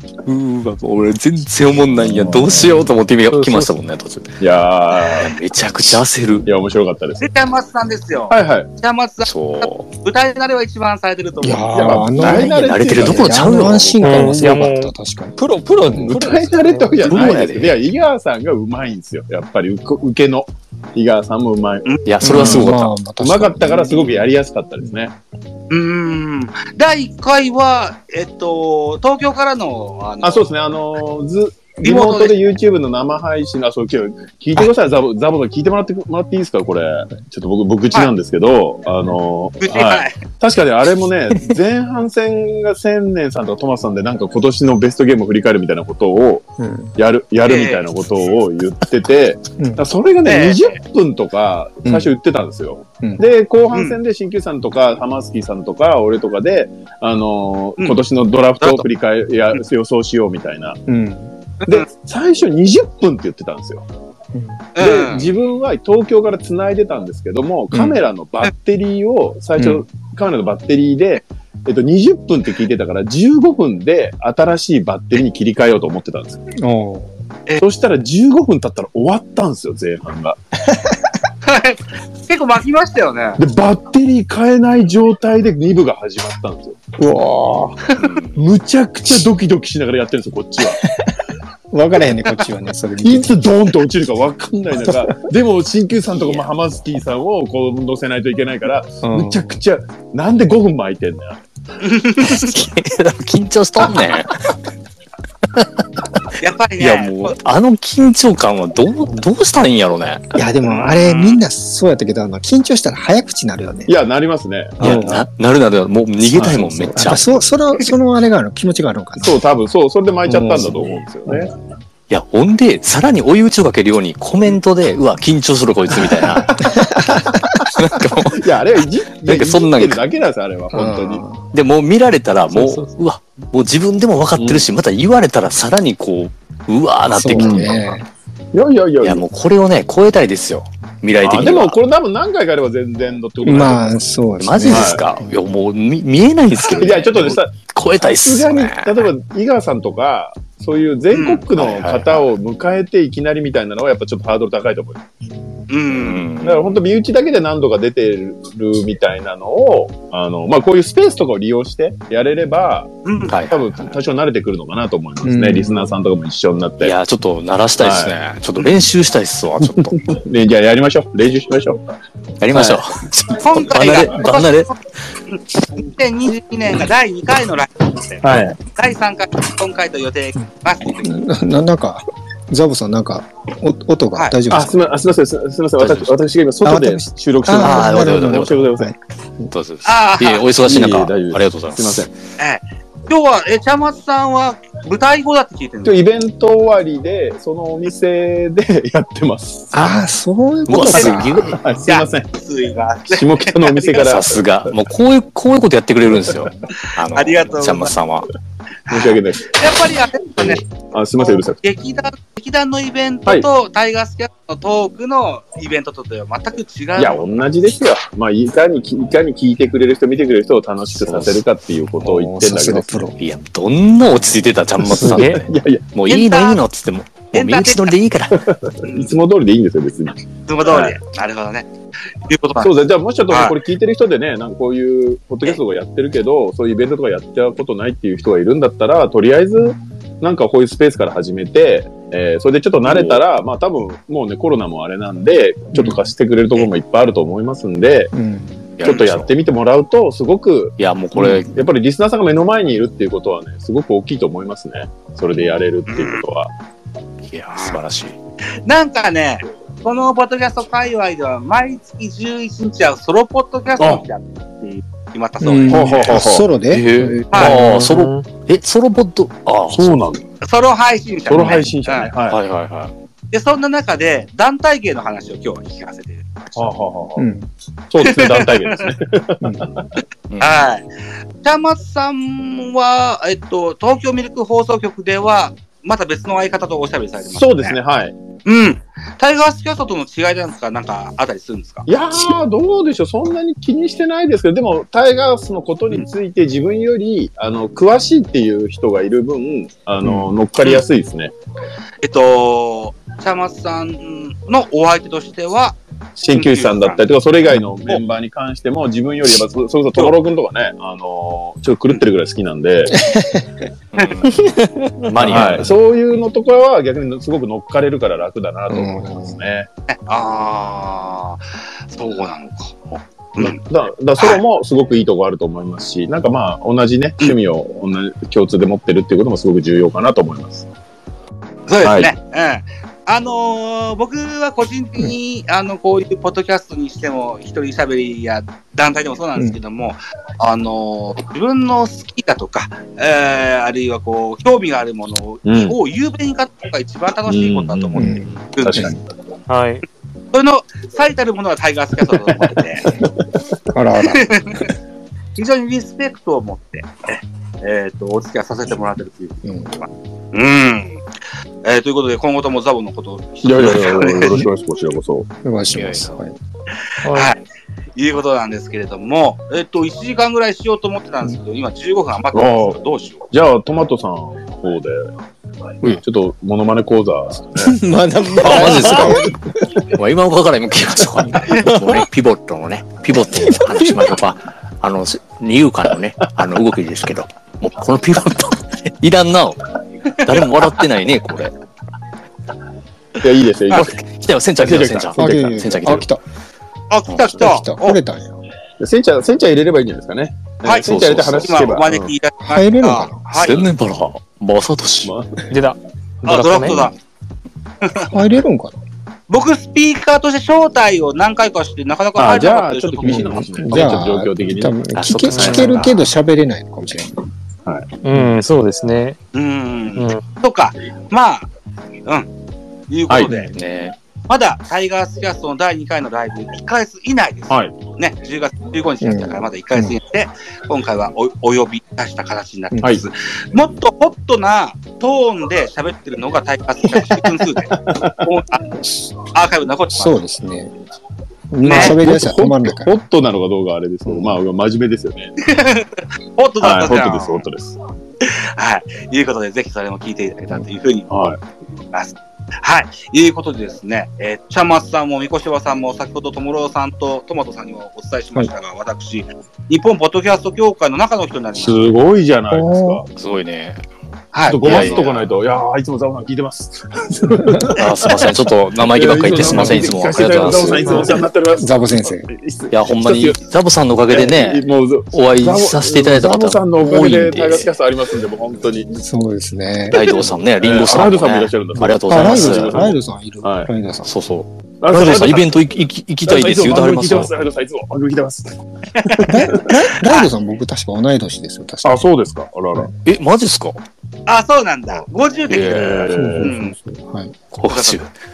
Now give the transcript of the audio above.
うーわ、もう俺全然おもんないんや、どうしようと思って今来ましたもんね、途中。いやめちゃくちゃ焦るー、い。や、面白かったです。で、ちゃんまつさんです よ。はいはい。ちゃんまつさそん、歌い慣れは一番されてると思う。ーあの慣れてるとこちゃうよあの安心感がすごかうんっいやもた、う確かに。プロ、プロ、歌い慣れたわけじゃないですけうど、まいいや、井川さんがうまいんですよ。やっぱり、うこ受けの。井川さんもうまい。うう。いや、それはすごかった。 った。確まかったから、すごくやりやすかったですね。うーん。第1回は、えっと、東京からの、あのあ、そうですね。あのーず、リリモーモートトでで YouTube の生配信の、あ、そう、今日、聞いてください。ザボ、ザボさん聞いてもらって、もらっていいですかこれ。ちょっと僕、僕ちなんですけど、あのーうちはい。はい。確かにあれも ね、前半戦が千年さんとトマスさんで、なんか今年のベストゲームを振り返るみたいなことを、うんやる、やるみたいなことを言ってて、うんだからそれがね、え20分とか、最初言ってたんですよ。うんで、後半戦で新旧さんとか、ハマスキーさんとか、俺とかで、あのーうん今年のドラフトを振り返り、や予想しようみたいな。うん。で、最初20分って言ってたんですよ。うで、ん。自分は東京から繋いでたんですけども、カメラのバッテリーを、最う初、カメラのバッテリーで、えっと、20分って聞いてたから、15分で新しいバッテリーに切り替えようと思ってたんですよ。おうそしたら15分経ったら終わったんですよ、前半が。 結構巻きましたよね。で、バッテリー変えない状態で2部が始まったんですよ。うわむちゃくちゃドキドキしながらやってるんですよ、こっちは。分からへんね、こっちはね、それ見いてて。つドーンと落ちるか分かんない中、でも、新旧さんとかもハマスキーさんをこう乗せないといけないから、むちゃくちゃ、なんで5分も空いてんだよ。緊張しとんねん。やっぱりいやね、もう、あの緊張感はどう、どうしたらいいんやろうね。いや、でもあれみんなそうやったけど、あの、緊張したら早口なるよねい。や、なりますね。いや、な、なるなる、もう逃げたいもん、そめうっそうそうちゃやぱ。そ、その、そのあれがあるの、気持ちがあるのかな。そう、多分、そう、それで巻いちゃったんだと思うんですよね。いや、ほんで、さらに追い打ちをかけるようにコメントで、うわ、緊張するこいつみたい な。なんかもいや、あれはいじって、 なんかそんなんいじってるだけなんですよ、あれは、本当に。当う、で、もう見られたら、もう、そうわ、もう自分でも分かってるし、また言われたらさらにこう、うわーなってきて。そうね。いやいやいやいや、もうこれをね、超えたいですよ。未来的あにでは。もこれ多分何回かやれば全然のってことあまあ、そうですね。マジですか、い、や、もう見見えないですけど、いやちょっとねさ超えたいっさすすがよ、にね。例えば井川さんとかそういう全国区の方を迎えていきなりみたいなのはやっぱちょっとハードル高いと思うだう。うんんから本当身内だけで何度か出てるみたいなのをあの、まあ、こういうスペースとかを利用してやれればうん。はい多分多少慣れてくるのかなと思いますね、うんリスナーさんとかも一緒になっいてや、ちょっと鳴らしたいですね、ちょっと練習したいっすわ、ちょっと。 ねじゃあやりましょう練習しましょうやりましょう。今回離れ、が、離れ。 2022年が第2回のライブですね。はい第3回、今回と予定します。な ななんか、ザボさん、なんか、お音が大丈夫あですすみませんすみませんすみません大丈夫で私す私が今外で収録してかまあーすなわかるるほわかどる申し訳ございませんどうぞどうぞああい えいえ、お忙しい中、いえいえ大あ丈夫りでがとすうございますす。みません今日は、え、茶松さんは舞台後だって聞いてるん今で日イベント終わりで、そのお店でやってます。ああ、そういううこわ、とすか。げえ。はい、すいません。す。水が。下北のお店からさ申しすが。もうこういう、こういうことやってくれるんですよ。あありがとうございますちゃんまつさんは。訳なやい。っぱりあれですね、あ、すいません、うるさくて。劇団劇団のイベントと、タイガースキャットのトークのイベントとでは全く違う。いや、同じですよ。まあ、いかに、いかに聞いてくれる人、見てくれる人を楽しくさせるかっていうことを言ってるさだけすでがす。プロ。いや、どんな落ち着いてた、ちゃんまつさんすげね。いやいや、もういいのエンターいいのっつっても、もエうン身ターテイナー内乗りでいいから。いつも通りでいいんですよ、別に。いつも通り。なるほどね。いうことなんそでうですね。じゃあ、もしちょっとはいこれ聞いてる人でね、なんかこういう、ポッドキャストとかやってるけど、そういうイベントとかやっちゃうことないっていう人がいるんだったら、とりあえず、なんかこういうスペースから始めて、えーそれでちょっと慣れたら、まあ多分、もうね、コロナもあれなんで、ちょっと貸してくれるところもいっぱいあると思いますんで、うん。ちょっとやってみてもらうと、すごく、いや、もうこれ、やっぱりリスナーさんが目の前にいるっていうことはね、すごく大きいと思いますね。それでやれるっていうことは。いや、素晴らしい。す。なんかね、このポッドキャスト界隈では、毎月11日はソロポッドキャストをやるって決まったそうです。ほうほうほうほうソロえでーはいああ、ソロ、ロ。え、ソロポッド、ああ、そうなんだ。ソロ配信者、ソロ配信者ね。はい。ははいはいはい。うんで、そんな中で、団体芸の話を今日は聞かせていただきましたあはあはあうん。そうですね、団体芸 ですね。うんはい。北松さんは、えっと、東京ミルク放送局では、また別の相方とおしゃべりされてます、そうですね、。はい。うん。タイガースキャストとの違いなんですかなんかあったりするんですかいやー、どうでしょう、そんなに気にしてないですけど、でも、タイガースのことについて、自分より、あの詳しいっていう人がいる分、あの乗っかりやすいですね、えっと、北松さんのお相手としては、鍼灸師さんだったりとか、それ以外のメンバーに関しても、自分より、やっぱそそれこそ、ところくんとかね、あのちょっと狂ってるぐらい好きなんで、うんマニア。はい、そういうのとかは、逆にすごく乗っかれるから楽だなと思いますね。ねああ、そうなのか。うんだだソロもすごくいいとこあると思いますし、なんかまあ、同じね、趣味を同じ共通で持ってるっていうこともすごく重要かなと思います。そうですね。うん。あのー僕は個人的に、あの、こういうポッドキャストにしても、一人喋りや団体でもそうなんですけども、あのー自分の好きだとか、えーあるいはこう、興味があるものを、うんを有名に語るのが一番楽しいことだと思うってん。るんで確す。かに。はい。それの最たるものはタイガースキャストだと思ってて、 あらあら。非常にリスペクトを持って、えっ、と、お付き合いさせてもらってるという。うんうん。えーということで、今後ともザボのことを、 いやいやいや、よろしくお願いします、こちらこそ。お願いします。はいははい。いうことなんですけれども、えっと、1時間ぐらいしようと思ってたんですけど、今15分余ってますけど、どうしよじゃあ、トマトさんの方で、うんちょっとモノマネ講座、まだまあ、マジですかか。まあ、今岡から今来ま した。もうね、ピボットのね、ピボットの話しましょうか。あの、し二遊間のね、あの動きですけど、もうこのピボット、いらんな。誰も笑ってないね、これ。いや、いいですよ、いいですよ来たよ、センちゃん来たよ、センちゃん。あ来センちゃん来た。あ、て来う。あ、来る。た。た来た。来た。お来れたんや。センチャー、センチャー入れればいいんじゃないですかね。はいツイッターで話今聞けおば。招きいたしました。入れるのかなはい。千年原、正俊。まあ出た。あ、ドラフトだね。。入れるんかな僕、スピーカーとして招待を何回かして、なかなかあ入じらなかったゃあ、でちしょょっと厳しいのかもしれない。じゃあ、ちょっと状況的に多ね。分あ聞そけっかそ聞っかけるけど喋れないのかもしれない。うん、そうですね。うん。うん。とか、まあ、うん。いうことで、ねまだタイガースキャストの第2回のライブ、1ヶ月以内です。はいね、10月15日だったから、まだ1ヶ月以内で、今回はおお呼び出した形になってます。もっとホットなトーンで喋ってるのがタイガースキャストシーズン2で、 おあアーカイブ残ってます。そうですね。まあ喋り出したら止まんないから。ホットなのかどうかはあれですけど、まあ、真面目ですよね。ホットだっはい、たホじゃッん。トです、ホットです。はい。いうことで、ぜひそれも聞いていただけたらというふうにはい。はい。いうことでですね、えー、ちゃまつさんも、みこしばさんも、先ほど、ともろうさんと、トマトさんにもお伝えしましたが、私、日本ポッドキャスト協会の中の人になりますす。ごいじゃないですか。おちょすごいね。はっいと。ごますっとかないと、いやー、いつもザボさん聞いてます。あ、すいません。ちょっと生意気ばっかり言ってすいません。いつも。ありがとうございます。ザボさん、いつもお世話になっております。ザボ先生。いや、ほんまに、ザボさんのおかおげでね、、もう、お会いさせていただいたザボ方さんのおか多げいんでで、タイガースキャストありますんで、もう本当に。そうですね。ライドさんね、リンゴさん,、えーライドさんもいらっしゃるんだありがとうごあ、ざいラまイすド。さん、ライそドさんいる。はいライドさん。うそう。ラライドさん、イベンント行き行きたいですよってありますよ。ライドさん、いつも番組聞いてます。ライライドさん、僕確か同い年ですよ、確か。あ、そうですか。あらあら。え、マジっすかあ、そうなんだ。50できる。えそうえそうそうそう。はい。 ?50。